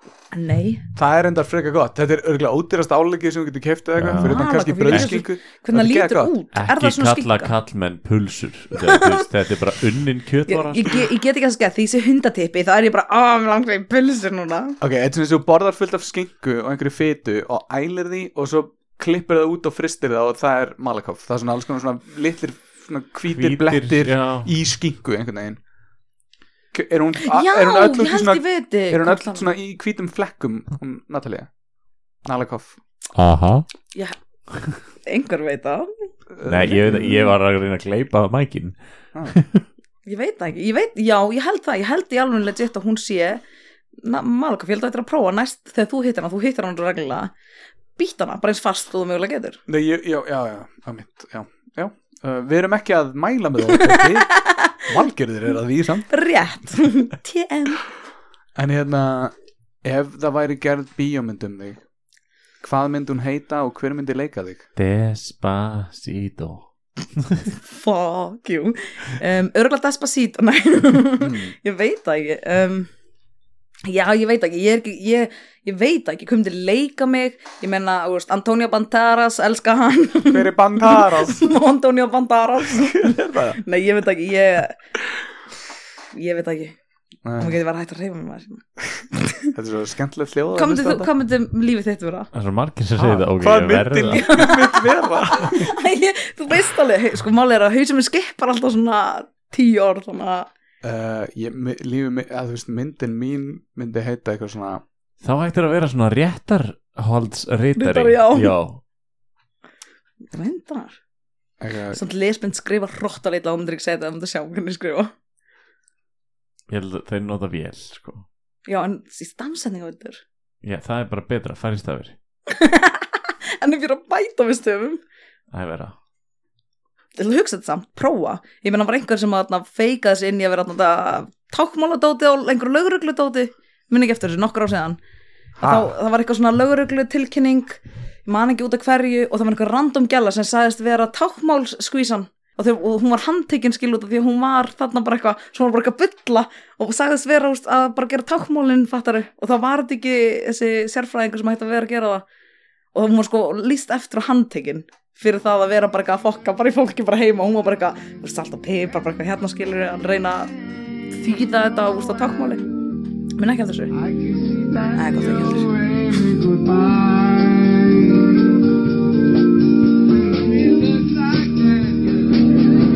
Nei, Það er endar frekar gott, þetta er örgulega ódýrast álegið sem þú getur keiftið eitthvað, Já. fyrir utan Ah, kannski það fyrir bröðskingu hvernig það Þetta er lítur gott. út, er ekki það svona kalla skikka? kallmenn pulsur. Þetta er, þú veist, þetta er bara unnin Ég, kjötvara. ég, ge- ég get ekki að skæða því sé hundatippi, þá er ég bara, á, mér langar í pilsur núna. Ok, þetta er svona eins og þú borðar fullt af skinku og einhverju fytu og ælir því og svo klippir það út og fristir það og það er malakoff, það er svona alls konar svona litlir svona hvítir, Hvítir, blettir já. í skinku einhvern veginn K- Er hún, a- Já, Ah, er hún öll út ég í held svona, ég viti. er hún hvað öll það- svona í hvítum flekkum, hún Natalia Malakoff Aha. Einhver veit það, Eh, Nei, ég, veit- ég var að reyna að gleipa mækin ég veit það ekki, ég veit, já, ég held það, ég held í alveg legit að hún sé malakoff, ég held að þetta er að prófa næst þegar þú hittir hana, þú hittir hana reglulega, být hana, bara eins fast og þú mögulega getur. Nei, ég, já, já, já, að mitt, já, já. Uh, við erum ekki að mæla með það, ekki? Valgerður er að því samt. Rétt, TM. En hérna, ef það væri gerð bíómynd um þig, hvað mynd hún heita og hver myndi leika þig? Despacito fuck you um, örgulega Despacito nei, Hmm. ég veit það ekki um, já, ég veit ekki ég, er ekki, ég, ég veit það ekki, kom til að leika mig ég menna, þú veist, Antonio Banderas elska hann, Hver er Bandaras? Antonio Banderas Hver er það? nei, ég veit ekki ég, ég veit ekki Nei, hún getur verið hægt að reyfa með maður Þetta er svo skemmtilegt hljóð. að hvað myndi hlusta á þetta. þú- hvað myndi lífið þitt vera? Það er svo margir sem segir það Ah, ok, Hvað ég verð myndi að- lífið mitt vera? Æ, ég- þú veist alveg, hei, sko máli er að hausum er skipar alltaf svona tíu orð svona, Uh, ég, mi- lífið mitt, að þú veist, myndin mín myndi heita eitthvað svona, Þá ættir að vera svona réttarhaldsreitari Ritari, já. já reyndar eitthvað, Samt lesbind skrifa hróttalega og myndir ekki segja þetta, það myndir sjá hvernig skrifa Ég held að þeir nota vél sko. já, en í dansendingavöldur Já, það er bara betra, færri stafir en ef ég er að bæta við stöfum Það er vera til að hugsa þetta samt, prófa ég meina var einhver sem að feika þessi inn í að vera þarna, þetta tákmáladóti og einhverju lögregludóti minn ekki eftir þessu nokkur á síðan Ha? þá, það var eitthvað svona lögreglu tilkynning ég man ekki út af hverju og það var einhver random gæla sem sagðist vera tákmálskvísan og, þau, og hún var handtekinn skil út af því að hún var þarna bara eitthvað svo hún var bara eitthvað að bylla og sagðist vera úst, að bara gera tákmálinn fattari og það var þetta ekki þessi sérfræðingur sem hætti að vera að gera það og hún var sko líst eftir á handtekinn fyrir það að vera bara eitthvað að fokka bara í fólki bara heima og hún var bara eitthvað þú veist, alltaf pipar bara eitthvað hérna skilur að reyna að þýða þetta úr það tákmáli minn ekki eftir þessu Það er gott að gera.